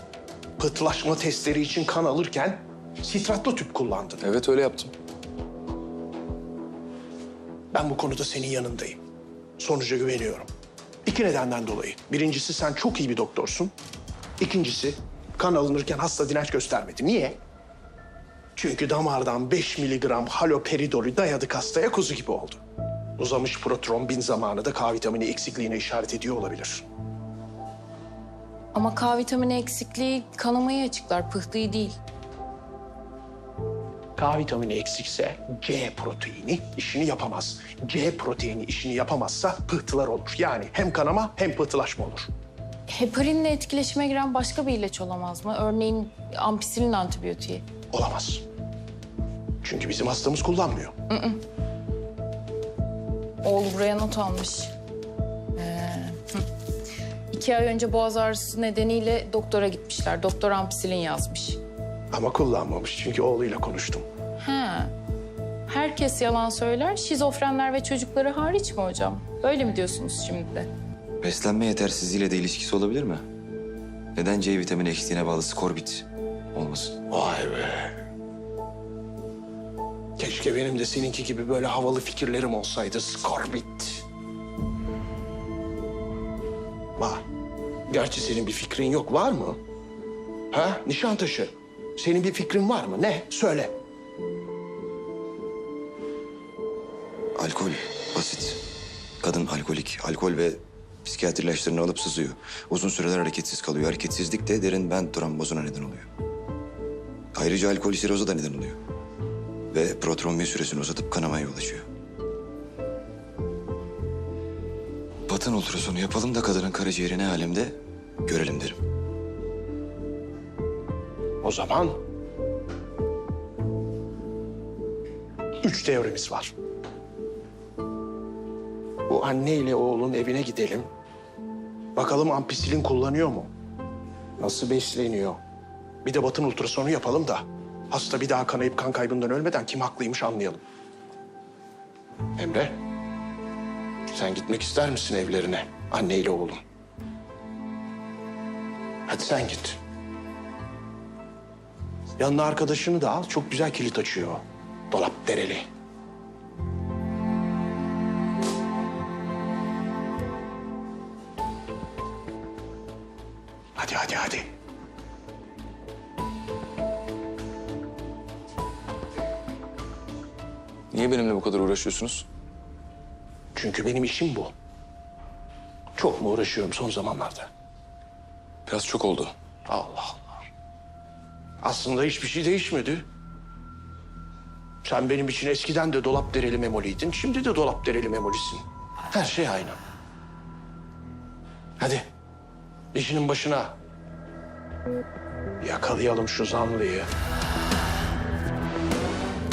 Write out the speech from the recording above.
Pıhtılaşma testleri için kan alırken sitratlı tüp kullandın. Evet öyle yaptım. Ben bu konuda senin yanındayım. Sonuca güveniyorum. İki nedenden dolayı. Birincisi sen çok iyi bir doktorsun. İkincisi kan alınırken hasta direnç göstermedi. Niye? Çünkü damardan 5 miligram haloperidolü dayadık hastaya kuzu gibi oldu. Uzamış protrombin zamanı da K vitamini eksikliğine işaret ediyor olabilir. Ama K vitamini eksikliği kanamayı açıklar, pıhtıyı değil. K vitamini eksikse C proteini işini yapamaz. C proteini işini yapamazsa pıhtılar olur. Yani hem kanama hem pıhtılaşma olur. Heparinle etkileşime giren başka bir ilaç olamaz mı? Örneğin ampisilin antibiyotiği. Olamaz. Çünkü bizim hastamız kullanmıyor. Oğlu buraya not almış. İki ay önce boğaz ağrısı nedeniyle doktora gitmişler. Doktor ampisilin yazmış. Ama kullanmamış çünkü oğluyla konuştum. Ha. Herkes yalan söyler, şizofrenler ve çocukları hariç mi hocam? Böyle mi diyorsunuz şimdi de? Beslenme yetersizliğiyle de ilişkisi olabilir mi? Neden C vitamini eksikliğine bağlı skorbit olmasın? Vay be. Keşke benim de seninki gibi böyle havalı fikirlerim olsaydı. Skorbit. Gerçi senin bir fikrin yok. Var mı? Ha? Nişantaşı. Senin bir fikrin var mı? Ne? Söyle. Alkol, basit. Kadın alkolik. Alkol ve psikiyatri ilaçlarını alıp sızıyor. Uzun süreler hareketsiz kalıyor. Hareketsizlik de derin bent trombozuna neden oluyor. Ayrıca alkol siroza da neden oluyor. Ve protrombin süresini uzatıp kanamaya yol açıyor. Batın ultrasonu yapalım da kadının karaciğeri ne alemde görelim derim. O zaman... Üç teorimiz var. Bu anne ile oğlun evine gidelim. Bakalım ampisilin kullanıyor mu? Nasıl besleniyor? Bir de batın ultrasonu yapalım da... ...hasta bir daha kanayıp kan kaybından ölmeden kim haklıymış anlayalım. Emre, sen gitmek ister misin evlerine anne ile oğlum? Hadi sen git. Yanına arkadaşını da al. Çok güzel kilit açıyor. Dolap dereli. Hadi hadi hadi. Niye benimle bu kadar uğraşıyorsunuz? Çünkü benim işim bu. Çok mu uğraşıyorum son zamanlarda? Biraz çok oldu. Allah Allah. Aslında hiçbir şey değişmedi. Sen benim için eskiden de dolap dereli memoliydin. Şimdi de dolap dereli memolisin. Her şey aynı. Hadi. işinin başına. Yakalayalım şu zanlıyı.